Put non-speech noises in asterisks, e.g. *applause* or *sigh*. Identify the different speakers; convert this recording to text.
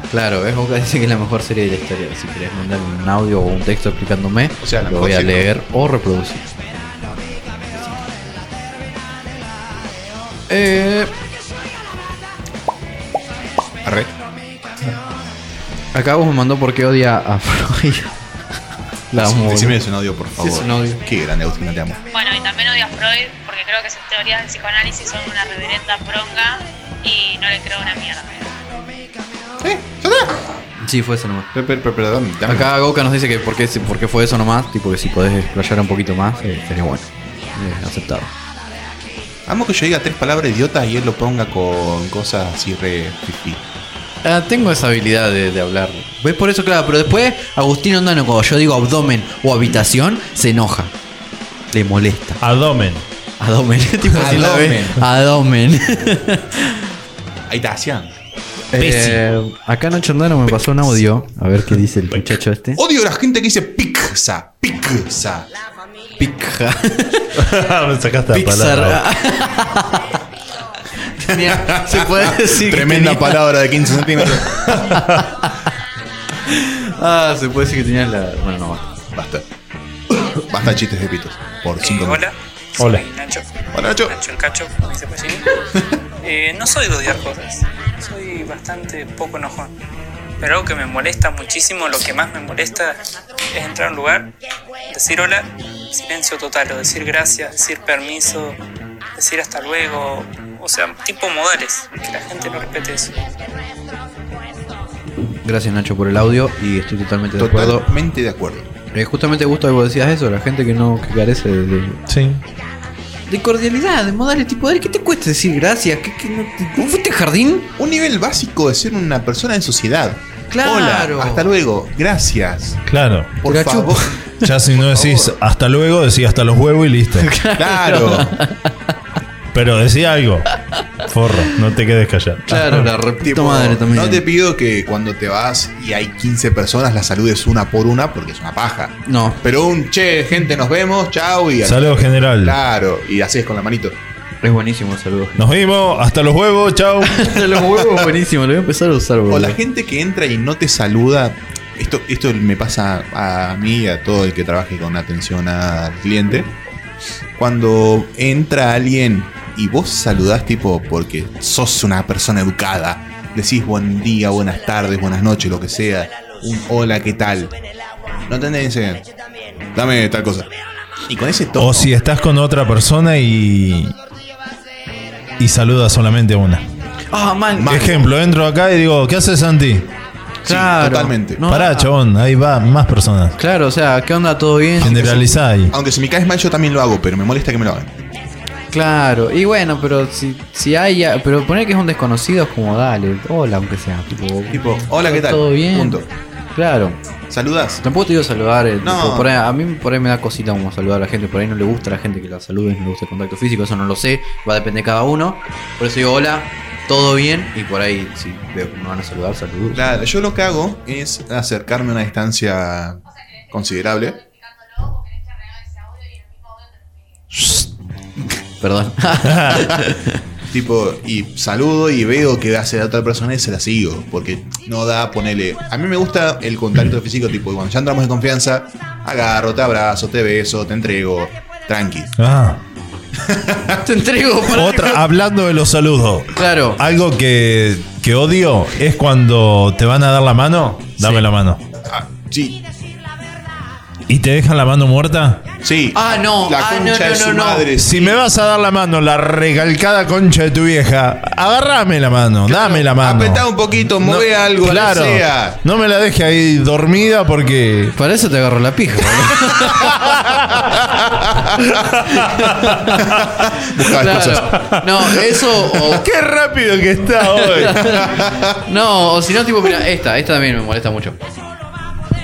Speaker 1: Claro, es Boca dice que es la mejor serie de la historia. Si querés mandarme un audio o un texto explicándome,
Speaker 2: O sea, la
Speaker 1: lo
Speaker 2: mejor
Speaker 1: voy a
Speaker 2: serie.
Speaker 1: leer o reproducir. Eh,
Speaker 2: Arre.
Speaker 1: acá vos me mandó por qué odia a *laughs* Freud. la amo.
Speaker 2: Decime es un audio, por favor.
Speaker 1: es un audio.
Speaker 2: Qué grande, Agustina, te amo.
Speaker 3: Bueno, y también odio a Freud porque creo que sus teorías del psicoanálisis son una reverenda pronga y no le creo una mierda.
Speaker 2: ¿Eh? ¿Ya está?
Speaker 1: Sí, fue eso nomás.
Speaker 2: Pero, pero, pero, perdón, dame-
Speaker 1: Acá Goka nos dice que por qué, por qué fue eso nomás, tipo que si podés explayar un poquito más, eh, sería bueno. Eh, aceptado.
Speaker 2: Amo que yo diga tres palabras idiotas y él lo ponga con cosas así re fifí.
Speaker 1: Ah, tengo esa habilidad de, de hablar. ¿Ves por eso, claro? Pero después, Agustín Ondano, cuando yo digo abdomen o habitación, se enoja. Le molesta.
Speaker 4: *laughs* Abdomen.
Speaker 1: Abdomen. *laughs* tipo así la ve. Abdomen.
Speaker 2: Ahí está, hacían.
Speaker 1: *laughs* Eh, acá Nacho Ondano me pasó un audio. A ver qué dice el muchacho este.
Speaker 2: Odio a la gente que dice pizza, pizza.
Speaker 1: Pija.
Speaker 4: Ah, Me sacaste la palabra.
Speaker 1: Pixar. ah. Tenía- se puede decir. que
Speaker 2: Tremenda
Speaker 1: tenía-
Speaker 2: palabra de 15 centímetros.
Speaker 1: Ah, se puede decir que tenía la. Bueno, no va.
Speaker 2: *laughs* Basta. Basta de chistes de pitos. Por 5 minutos.
Speaker 5: Hola.
Speaker 4: Hola.
Speaker 5: Soy Nacho.
Speaker 2: Hola, Nacho.
Speaker 5: Nacho el Cacho, como dice por allí. Eh, no soy de odiar cosas. Soy bastante poco enojón. Pero algo que me molesta muchísimo, lo que más me molesta es entrar a un lugar, decir hola, silencio total, o decir gracias, decir permiso, decir hasta luego. O sea, tipo modales, que la gente no respete eso.
Speaker 1: Gracias, Nacho, por el audio. Y estoy totalmente de acuerdo.
Speaker 2: Totalmente de acuerdo.
Speaker 1: Eh, justamente gusto que vos decías eso, la gente que no que carece de, de-
Speaker 4: Sí.
Speaker 1: de cordialidad, de modales tipo, ¿qué te cuesta decir gracias? ¿Qué, qué no te- ¿No fuiste al jardín?
Speaker 2: Un nivel básico de ser una persona en sociedad.
Speaker 1: Claro.
Speaker 2: Hola, hasta luego. Gracias.
Speaker 4: Claro.
Speaker 2: Por
Speaker 1: Te la
Speaker 2: favor.
Speaker 4: Ya si no decís hasta luego, decís hasta los huevos y *laughs* listo.
Speaker 2: Claro.
Speaker 4: Pero decí algo. Forro, no te quedes callado.
Speaker 1: Claro, la repito
Speaker 2: Tipo,
Speaker 1: madre también.
Speaker 2: No te pido que cuando te vas y hay 15 personas las saludes una por una porque es una paja.
Speaker 1: No.
Speaker 2: Pero un che, gente, nos vemos, chao y
Speaker 4: Saludos general.
Speaker 2: Claro, y así es con la manito.
Speaker 1: Es buenísimo el saludo. *laughs*
Speaker 4: Nos vimos, hasta los huevos, chao.
Speaker 1: Los huevos buenísimo, lo voy a empezar a usar,
Speaker 2: O
Speaker 1: boludo.
Speaker 2: la gente que entra y no te saluda. Esto, esto me pasa a mí y a todo el que trabaje con atención al cliente. Cuando entra alguien y vos saludás tipo porque sos una persona educada, decís buen día, buenas tardes, buenas noches, lo que sea, un hola, ¿qué tal? No tenés ese, dame tal cosa. Y con ese tono,
Speaker 4: O si estás con otra persona y. y saluda solamente a una.
Speaker 1: Ah, mal.
Speaker 4: Ejemplo, entro acá y digo, ¿qué haces Santi?
Speaker 1: Claro. totalmente. No,
Speaker 4: Pará,
Speaker 1: no.
Speaker 4: chabón, ahí va más personas.
Speaker 1: Claro, o sea, ¿qué onda? ¿Todo bien?
Speaker 4: Generalizá ahí.
Speaker 2: Aunque si me caes mal, yo también lo hago, pero me molesta que me lo hagan.
Speaker 1: Claro, y bueno, pero si, si hay. Pero poner que es un desconocido es como dale, hola, aunque sea. Tipo,
Speaker 2: Tipo, hola, ¿qué tal?
Speaker 1: ¿Todo bien?
Speaker 2: Punto.
Speaker 1: Claro.
Speaker 2: ¿Saludás?
Speaker 1: Tampoco te digo saludar. eh,
Speaker 2: No.
Speaker 1: tipo, por ahí- a mí por ahí me da cosita como saludar a la gente. Por ahí no le gusta a la gente que la salude, no le gusta el contacto físico, eso no lo sé. Va a depender de cada uno. Por eso digo, hola, todo bien. Y por ahí, si veo que me van a saludar, saludo.
Speaker 2: Claro, yo lo que hago es acercarme a una distancia considerable.
Speaker 1: Perdón. *laughs*
Speaker 2: tipo, y saludo y veo que hace la otra persona y se la sigo. Porque no da, ponele. A mí me gusta el contacto físico, tipo, cuando ya entramos en confianza, agarro, te abrazo, te beso, te entrego. Tranqui.
Speaker 4: Ah.
Speaker 1: Te entrego para
Speaker 4: Otra, hablando de los saludos.
Speaker 1: Claro.
Speaker 4: Algo que, que odio es cuando te van a dar la mano, dame la mano.
Speaker 2: Ah, sí.
Speaker 4: ¿Y te dejan la mano muerta?
Speaker 2: Sí.
Speaker 1: Ah, no.
Speaker 2: La
Speaker 1: ah, no,
Speaker 2: concha
Speaker 1: no,
Speaker 2: de
Speaker 1: no,
Speaker 2: su
Speaker 1: no.
Speaker 2: madre.
Speaker 4: Si me vas a dar la mano, la recalcada concha de tu vieja, agarrame la mano, dame la
Speaker 1: Ah,
Speaker 4: mano.
Speaker 2: Apretá un poquito, mueve algo,
Speaker 4: claro.
Speaker 2: lo que sea.
Speaker 4: No me la deje ahí dormida porque.
Speaker 1: Para eso te agarro la pija,
Speaker 2: *laughs*
Speaker 1: boludo.
Speaker 2: Buscaba excusas.
Speaker 1: Claro. No, eso o,
Speaker 4: ¡Qué rápido que está
Speaker 2: *laughs*
Speaker 4: hoy!
Speaker 1: No, o si no, tipo, mira, esta, esta también me molesta mucho.